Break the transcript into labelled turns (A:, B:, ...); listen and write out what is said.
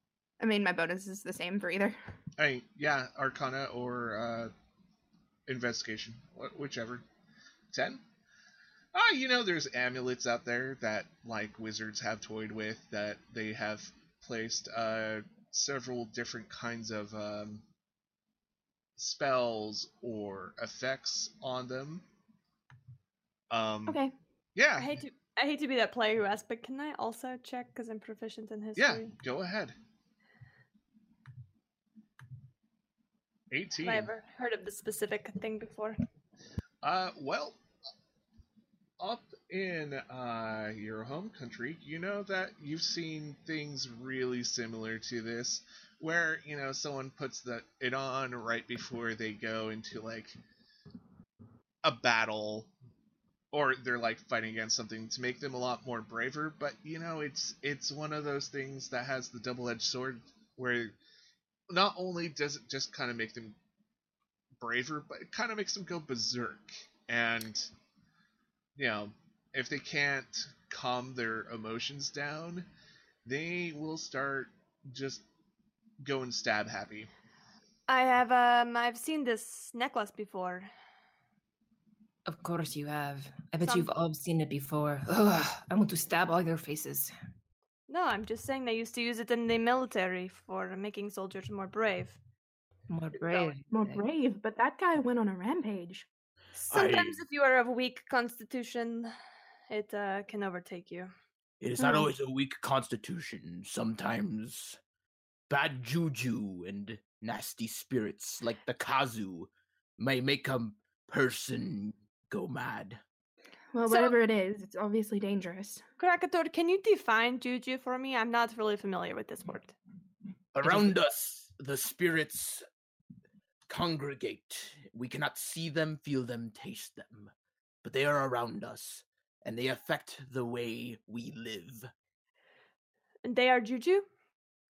A: I mean, my bonus is the same for either.
B: I yeah, Arcana or uh, investigation, wh- whichever. Ten. Ah, you know, there's amulets out there that like wizards have toyed with that they have placed uh, several different kinds of um, spells or effects on them. Um,
A: Okay.
C: I
B: Yeah.
C: hate to I hate to be that player who asks, but can I also check because I'm proficient in history?
B: yeah. Go ahead. Eighteen.
C: Have I ever heard of this specific thing before?
B: Uh, well, up in uh, your home country, you know that you've seen things really similar to this, where you know someone puts the it on right before they go into like a battle, or they're like fighting against something to make them a lot more braver. But you know, it's it's one of those things that has the double-edged sword, where not only does it just kind of make them braver, but it kind of makes them go berserk. And, you know, if they can't calm their emotions down, they will start just going stab happy.
C: I have um I've seen this necklace before.
D: Of course you have. I bet
C: Some-
D: you've all seen it before. Ugh, I want to stab all your faces.
C: No, I'm just saying they used to use it in the military for making soldiers more brave.
D: More brave.
A: More
D: eh?
A: brave, but that guy went on a rampage.
C: Sometimes if you are of weak constitution, it uh, can overtake you.
E: It is not
A: Hmm.
E: always a weak constitution. Sometimes bad juju and nasty spirits like the Kazu may make a person go mad.
A: Well,
C: So-
A: whatever it is, it's obviously dangerous.
C: Krakator, can you define juju for me? I'm not really familiar with this word.
E: Around us, the spirits congregate. We cannot see them, feel them, taste them, but they are around us, and they affect the way we live.
C: And they are juju?